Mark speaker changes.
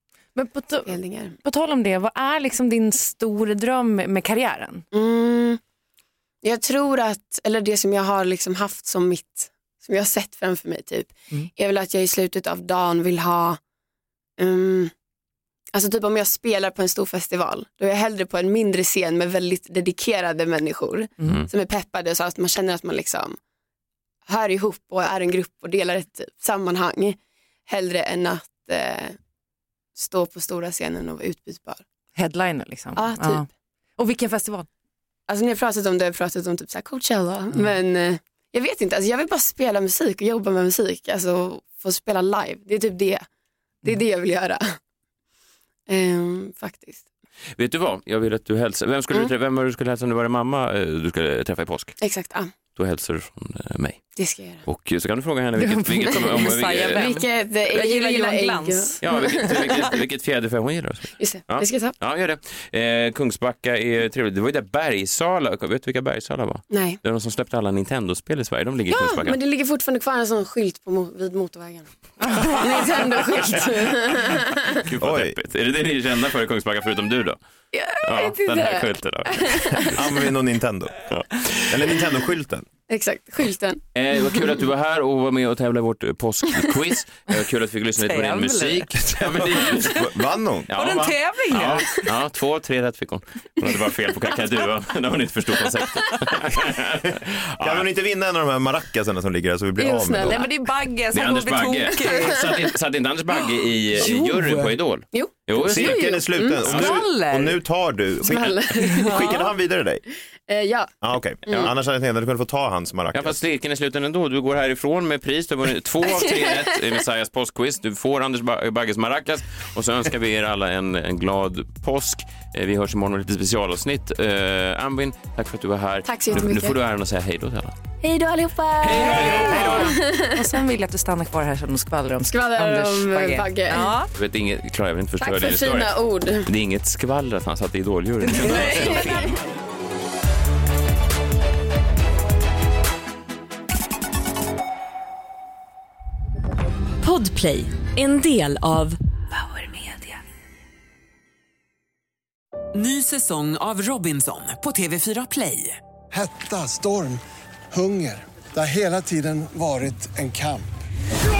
Speaker 1: Men på, to-
Speaker 2: spelningar.
Speaker 1: på tal om det, vad är liksom din stora dröm med med karriären?
Speaker 2: Mm. Jag tror att, eller det som jag har liksom haft som mitt, som jag har sett framför mig typ,
Speaker 1: Mm.
Speaker 2: är väl att jag i slutet av dagen vill ha, mm, alltså typ om jag spelar på en stor festival, då är jag hellre på en mindre scen med väldigt dedikerade människor
Speaker 1: Mm.
Speaker 2: som är peppade så att man känner att man liksom hör ihop och är en grupp och delar ett typ, sammanhang, hellre än att eh, stå på stora scenen och vara utbytbar.
Speaker 1: Headliner liksom.
Speaker 2: Ja, typ.
Speaker 1: Och vilken festival?
Speaker 2: Alltså ni har pratat om det, jag har pratat om typ så här Coachella.
Speaker 1: Mm.
Speaker 2: Men eh, jag vet inte, alltså, jag vill bara spela musik och jobba med musik. Alltså få spela live, det är typ det. Det
Speaker 1: Mm.
Speaker 2: är det jag vill göra. Ehm, faktiskt.
Speaker 3: Vet du vad? Jag vill att du hälsar. Vem, skulle
Speaker 2: Mm.
Speaker 3: du, trä- vem var det du skulle hälsa om du var din mamma eh, du skulle träffa i påsk?
Speaker 2: Exakt, ja.
Speaker 3: Då hälsar du från eh, mig.
Speaker 2: Det ska jag göra.
Speaker 3: Och eh, så kan du fråga henne vilket... vilket, om, om,
Speaker 1: Messiah
Speaker 3: vilket
Speaker 1: Vem?
Speaker 2: Vilket, eh, jag gillar, ägg. och-
Speaker 3: ja, vilket, vilket, vilket fjäderfä hon gillar.
Speaker 2: Just det,
Speaker 3: Ja.
Speaker 2: det ska jag ta.
Speaker 3: Ja, gör det. Eh, Kungsbacka är trevligt. Det var ju där Bergsala, vet du vilka Bergsala var?
Speaker 2: Nej.
Speaker 3: Det var de som släppte alla Nintendo-spel i Sverige, de ligger i
Speaker 2: Ja,
Speaker 3: Kungsbacka.
Speaker 2: men det ligger fortfarande kvar en sån skylt på, mo- vid motorvägen. Nintendo-skylt.
Speaker 3: Gud vad
Speaker 4: Oj.
Speaker 3: deppigt. Är det det ni är kända för i Kungsbacka, förutom du då? Ja,
Speaker 2: vet
Speaker 3: den här
Speaker 2: inte.
Speaker 3: skylten. då.
Speaker 4: Använder någon Nintendo? Eller Nintendo-skylten?
Speaker 2: Exakt, skylten.
Speaker 3: Eh, det var kul att du var här och var med och tävlade i vårt eh, påskquiz. Det var kul att vi fick lyssna lite på din
Speaker 1: Tävlar.
Speaker 3: musik. Ja, men det-
Speaker 4: Vann hon?
Speaker 3: Ja,
Speaker 1: Har du en
Speaker 3: va?
Speaker 1: tävling
Speaker 3: Ja, ja, två, tre rätt fick hon. Hon hade bara fel på kakaduan. Då har hon inte förstått konceptet.
Speaker 4: Kan hon inte vinna en av de här maracasarna som ligger där så vi blir
Speaker 2: Jo,
Speaker 4: av med
Speaker 2: snälla.
Speaker 4: dem?
Speaker 1: Nej men det är Bagge,
Speaker 3: Det är
Speaker 1: han
Speaker 3: Anders
Speaker 1: kommer bli
Speaker 3: Bagge.
Speaker 1: tokig.
Speaker 3: Satt inte- Satt inte Anders Bagge i, i
Speaker 5: Jo.
Speaker 3: juryn på Idol?
Speaker 2: Jo.
Speaker 3: Jo, just det.
Speaker 4: Cirkeln är sluten. Och nu,
Speaker 1: Skvaller.
Speaker 4: och nu tar du. Skick,
Speaker 2: Smäller.
Speaker 4: skickade han vidare dig?
Speaker 2: Eh, ja,
Speaker 4: Ah, okay. Annars hade jag tänkt att du kunde få ta hans
Speaker 3: Ja, fast
Speaker 4: maracas.
Speaker 3: cirkeln är sluten ändå. Du går härifrån med pris. Du har vunnit två av tre rätt i Messias påskquiz. Du får Anders ba- Bagges maracas. Och så önskar vi er alla en, en glad påsk. Eh, Vi hörs imorgon med lite specialavsnitt. Eh, Anvin, tack för att du var här.
Speaker 2: Tack så
Speaker 3: Nu-
Speaker 2: jättemycket.
Speaker 3: Nu får du äran att säga hej då till alla.
Speaker 6: Hej då allihopa!
Speaker 1: Och sen vill jag att du stannar kvar här så de skvallrar om
Speaker 2: skvadrar
Speaker 1: Anders
Speaker 2: om eh,
Speaker 1: Bagge.
Speaker 2: Bagge.
Speaker 1: Ja.
Speaker 3: Jag vet inget, Klara, jag vill inte förstöra
Speaker 2: Tack för
Speaker 3: din historia.
Speaker 2: fina ord.
Speaker 3: Det är inget skvaller att han satt i Idoljuryn.
Speaker 7: Podplay, en del av Power Media.
Speaker 8: Ny säsong av Robinson på TV4 Play.
Speaker 9: Hetta, storm, hunger. Det har hela tiden varit en kamp.